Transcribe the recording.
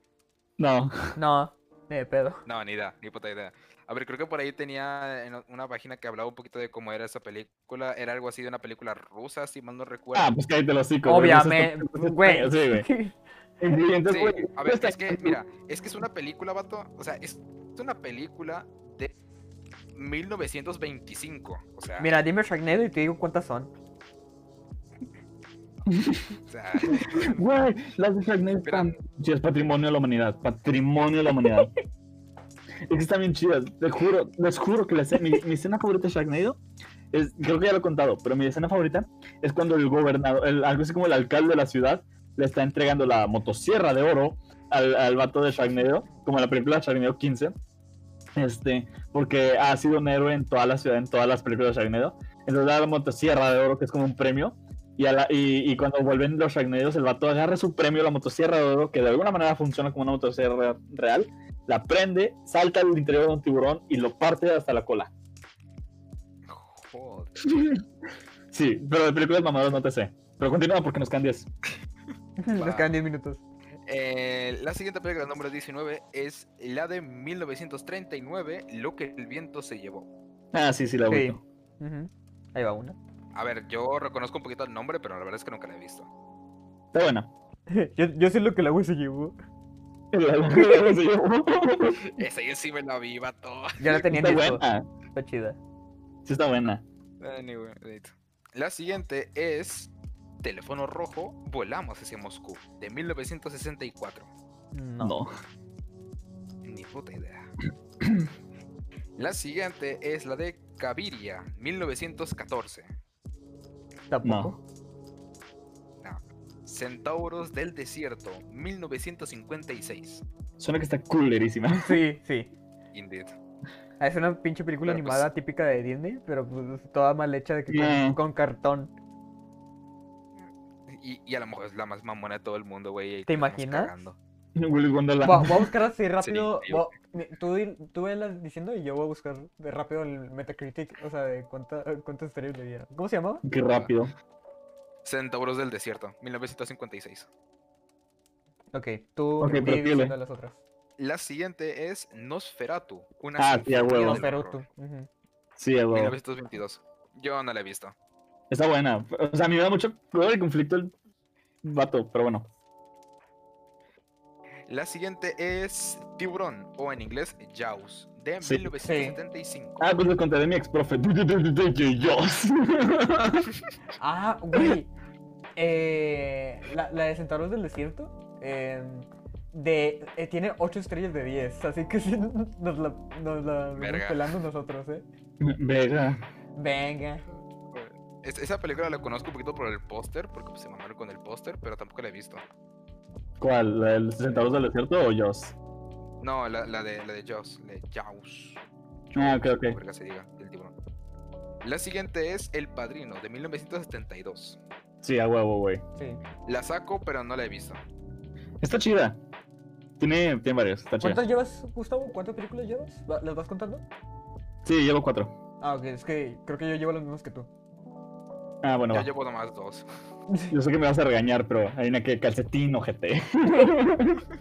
No, No, ni de pedo. No, ni idea, ni puta idea. A ver, creo que por ahí tenía en o- una página que hablaba un poquito de cómo era esa película. Era algo así de una película rusa, si mal no recuerdo. ah, pues cállate los hocico. güey, no seas Obviamente, tan- güey. Sí, güey. Influyentes, Sí, güey. a ver, es que, mira, es que es una película, vato. O sea, es una película de 1925. O sea, Mira, dime Sharknado y te digo cuántas son. o sea, Güey, las de Sharknado Espera. están chidas, patrimonio de la humanidad, patrimonio de la humanidad. es que están bien chidas, te juro, les juro que la escena- mi, mi escena favorita de Sharknado es, creo que ya lo he contado, pero mi escena favorita es cuando el gobernador, el- algo así como el alcalde de la ciudad, le está entregando la motosierra de oro al, al vato de Sharknado, como en la película Sharknado 15, este, porque ha sido un héroe en toda la ciudad, en todas las películas de Sharknado, entonces le da la motosierra de oro, que es como un premio, y, a la- y, y cuando vuelven los Sharknados, el vato agarra su premio, la motosierra de oro, que de alguna manera funciona como una motosierra real, la prende, salta al interior de un tiburón y lo parte hasta la cola. joder. Sí, pero de películas mamadas no te sé. Pero continúa porque nos cambies. Nos quedan 10 minutos. Eh, la siguiente película, número 19, es la de 1939, Lo que el viento se llevó. Ah, sí, sí, la Sí. vi. Ujú. Ahí va una. A ver, yo reconozco un poquito el nombre, pero la verdad es que nunca la he visto. Está buena. Yo, yo sé lo que la güey se llevó. Esa yo sí me la vi, todo. Yo no tenía Está ni eso. buena. Está chida. Sí, está buena. La siguiente es Teléfono Rojo, Volamos hacia Moscú, de 1964. No. No. Ni puta idea. La siguiente es la de Caviria, 1914. Tampoco. Centauros del Desierto, 1956. Suena que está coolerísima. Sí, sí. Indeed. Es una pinche película Pero, pues- animada típica de Disney, pero pues toda mal hecha de que con- Mm. con, cartón. Y, y a lo mejor es la más mamona de todo el mundo, güey. ahí ¿Te la estamos imaginas? cagando. Willy Wonderland. Voy, voy a buscar así rápido. sí. voy- mi- tú, di- tú velas diciendo y yo voy a buscar de rápido el Metacritic, o sea, de cuánta, cuántas estrellas le dieron. ¿Cómo se llamaba? Qué rápido. Centauros del Desierto, 1956. Ok, tú Ok, di pero dile. diciendo las otras. La siguiente es Nosferatu, una Ah, sí, a sinfonía huevo. del No, pero tú. horror, ujú. Sí, güey. 1922. Yo no la he visto. Está buena. O sea, a mí me da mucho cuidado el conflicto el vato, pero bueno. La siguiente es Tiburón, o en inglés Jaws, de Sí. 1975. Ah, pues le contaré a mi ex profe. Dios. Ah, güey. Eh, la, la de Centauros del Desierto. eh, de, eh, tiene 8 estrellas de 10. Así que sí, nos la, nos la venimos Verga. pelando nosotros, ¿eh? Vega. Venga. Es- esa película la conozco un poquito por el póster, porque pues, se mamaron con el póster, pero tampoco la he visto. ¿Cuál? ¿La del Centauros del Desierto o Jaws? No, la, la de, la de Jaws, la de Jaws. Ah, ok, ok. como verga se diga, el tiburón. La siguiente es El Padrino, de 1972. Sí, a huevo, güey. Sí. La saco, pero no la he visto. Está chida. Tiene, tiene varios. Está chida. ¿Cuántas llevas, Gustavo? ¿Cuántas películas llevas? ¿Va- ¿Las vas contando? Sí, llevo cuatro. Ah, ok, es que creo que yo llevo las mismas que tú. Ah, bueno. Yo va. llevo nomás dos. Yo sé que me vas a regañar, pero hay una que calcetín ojete.